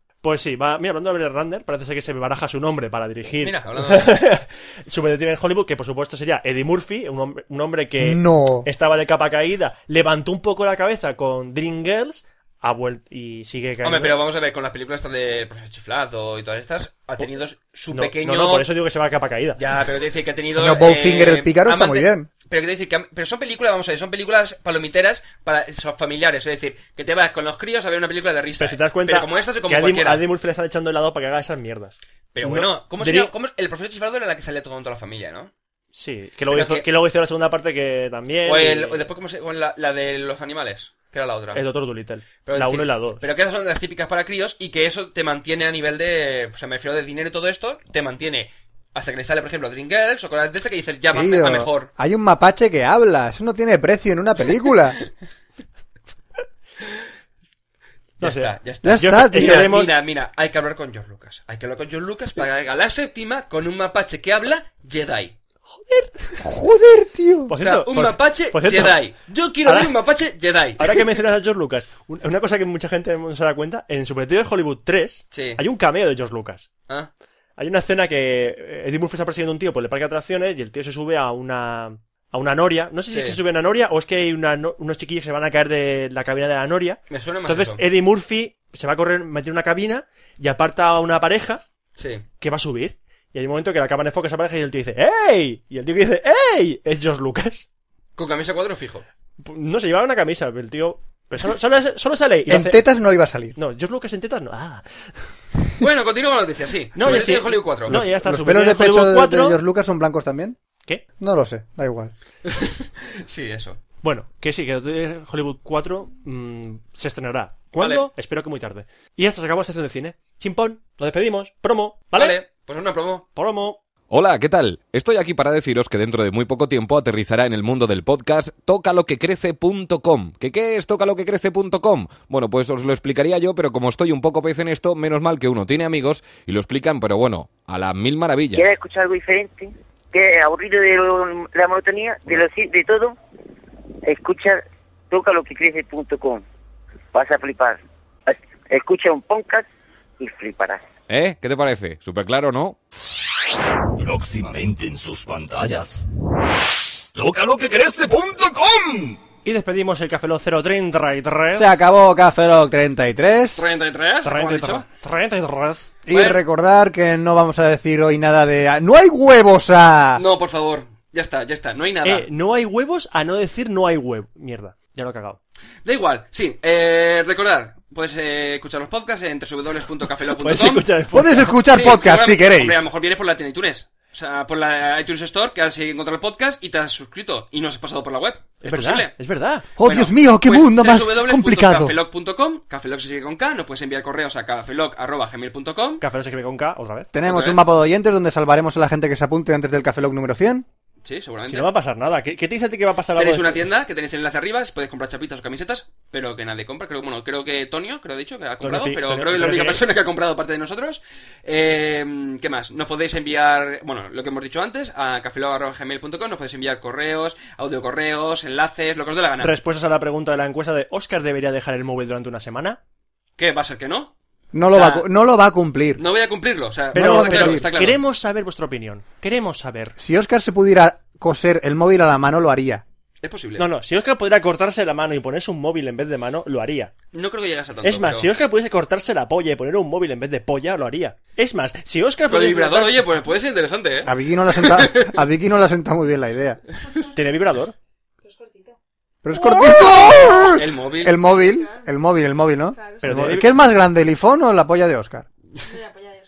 Pues sí, va... mira, hablando de Blade Runner, parece ser que se baraja su nombre para dirigir Mira, hablando de... Super Detective en Hollywood, que por supuesto sería Eddie Murphy, un hombre, un hombre que No. estaba de capa caída, levantó un poco la cabeza con Dreamgirls, ha vuelto y sigue cayendo. Hombre, pero vamos a ver, con las películas estas de Profesor Chiflado y todas estas, ha tenido su Oh, no, pequeño... no, no, por eso digo que se va de capa caída. Ya, pero te dice que ha tenido... eh, No, Bowfinger el pícaro está muy bien. Pero que te dice que... Pero son películas, vamos a ver, son películas palomiteras para son familiares, es decir, que te vas con los críos a ver una película de risa. Pero si te das cuenta Pero como estas o que como a Eddie, cualquiera. a Eddie Murphy le están echando el lado para que haga esas mierdas. Pero No, bueno, ¿cómo se Dri- llama? ¿Cómo es- El Profesor Chiflado era la que salía con toda la familia, ¿no? Sí, que luego, Pero hizo, que- que luego hizo la segunda parte que también... O, el, y- o después, ¿cómo se, o la, la de los animales, que era la otra. El Doctor Dolittle. Pero la es decir, 1 y la 2. Pero que esas son de las típicas para críos y que eso te mantiene a nivel de. O sea, me refiero de dinero y todo esto, te mantiene hasta que le sale, por ejemplo, Dream Girls o cosas de esas que dices, ya, va- Tío, va mejor. Hay un mapache que habla. Eso no tiene precio en una película. Ya no sé. está, ya está. ya Yo- está, es que tío. Mira, veremos- mira, mira, hay que hablar con George Lucas. Hay que hablar con George Lucas para que haga la séptima con un mapache que habla Jedi. Joder, tío. Por O sea, cierto, un por- mapache por cierto, Jedi. Yo quiero Ahora- ver un mapache Jedi. Ahora que mencionas a George Lucas, un- una cosa que mucha gente no se da cuenta, en Super de Hollywood 3 Sí. hay un cameo de George Lucas. Ah, Hay una escena que eh, Eddie Murphy está persiguiendo a un tío por el parque de atracciones y el tío se sube a una a una noria. No sé si Sí. es que sube a una noria o es que hay una no- unos chiquillos que se van a caer de la cabina de la noria. me suena más Entonces eh, eso. Eddie Murphy se va a correr, meter una cabina y aparta a una pareja Sí. que va a subir. Y hay un momento que la cámara enfoca a esa pareja y el tío dice ¡Ey! Y el tío que dice ¡Ey! Es George Lucas. Con camisa cuadro fijo. No se llevaba una camisa, pero el tío. Pero solo, solo, solo sale. Y lo En hace- tetas no iba a salir. No, George Lucas en tetas no. Ah. Bueno, continúa con la noticia, sí. No, Sobre es que- Detective Hollywood 4. No, ya está. ¿Los Super pelos de Detective pecho de, Hollywood de 4. George Lucas son blancos también? ¿Qué? No lo sé, da igual. Sí, eso. Bueno, que sí, que Detective Hollywood 4 mm, se estrenará. ¿Cuándo? Vale. Espero que muy tarde. Y hasta se acabó la sección de cine. Chimpón, lo despedimos. Promo, ¿vale? pues una promo. Promo. Hola, ¿qué tal? Estoy aquí para deciros que dentro de muy poco tiempo aterrizará en el mundo del podcast tocaloquecrece.com. ¿Que qué es tocaloquecrece.com? Bueno, pues os lo explicaría yo, pero como estoy un poco pez en esto, menos mal que uno tiene amigos y lo explican, pero bueno, a las mil maravillas. ¿Quieres escuchar algo diferente? ¿Quieres aburrido de lo- la monotonía, de, lo, de todo? Escucha toca lo que crece.com. Vas a flipar. Escucha un podcast y fliparás. ¿Eh? ¿Qué te parece? Súper claro, ¿no? Próximamente en sus pantallas. ¡Tocaloquecrece.com! Y despedimos el Café Lock 033. Se acabó Café Lock 33. 33, como he 33. dicho. 33. Y Bueno. recordar que no vamos a decir hoy nada de... ah, ¡No hay huevos a...! No, por favor. Ya está, ya está. No hay nada. Eh, no hay huevos a no decir no hay huevo. Mierda, ya lo he cagado. Da igual. Sí, eh, recordar. Puedes eh, escuchar los podcasts en www.cafelo.com. Puedes escuchar el podcast. Podéis escuchar Sí, podcast seguramente- si queréis. Hombre, a lo mejor vienes por la tienda iTunes. O sea, por la iTunes Store, que has encontrado el podcast y te has suscrito y no has pasado por la web. Es Es, verdad, posible. es verdad. ¡Oh, Dios mío, qué pues, mundo más complicado! www.cafelog.com, cafelog se sigue con K, nos puedes enviar correos a cafelog.gmail.com. Café no se escribe con K otra vez. Tenemos Otra un vez. mapa de oyentes donde salvaremos a la gente que se apunte antes del Café Lock número 100. Sí, seguramente. Si no va a pasar nada. ¿Qué, qué te dice a ti que va a pasar Tenéis algo? una tienda que tenéis el enlace arriba, si podéis comprar chapitas o camisetas, pero que nadie compra. Creo, bueno, creo que Tonio, creo ha dicho que ha comprado, sí, pero Tonio, creo que es la creo única que- persona que ha comprado aparte de nosotros. Eh, ¿Qué más? Nos podéis enviar, bueno, lo que hemos dicho antes, a cafelog.gmail.com, nos podéis enviar correos, audio correos, enlaces, lo que os dé la gana. Respuestas a la pregunta de la encuesta de ¿Oscar debería dejar el móvil durante una semana? ¿Qué? ¿Va a ser que no? No lo, O sea, va, a cu- no lo va a cumplir. No voy a cumplirlo, o sea, Pero, está claro, pero está claro. queremos saber vuestra opinión. Queremos saber. Si Oscar se pudiera coser el móvil a la mano, lo haría. Es posible. No, No, no, si Oscar pudiera cortarse la mano y ponerse un móvil en vez de mano, lo haría. creo que llegas a tanto. es más, pero- si Oscar pudiese cortarse la polla y poner un móvil en vez de polla, lo haría. Es más, si Oscar Pero el pudiera vibrador, cortar- oye, pues puede ser interesante, ¿eh? A Vicky no le senta, a Vicky no le senta muy bien la idea. ¿Tiene vibrador? Pero es cortito. El móvil. El móvil, el móvil, el móvil, ¿no? Pero El móvil. tiene- ¿Qué es más grande, el iPhone o la polla de Oscar?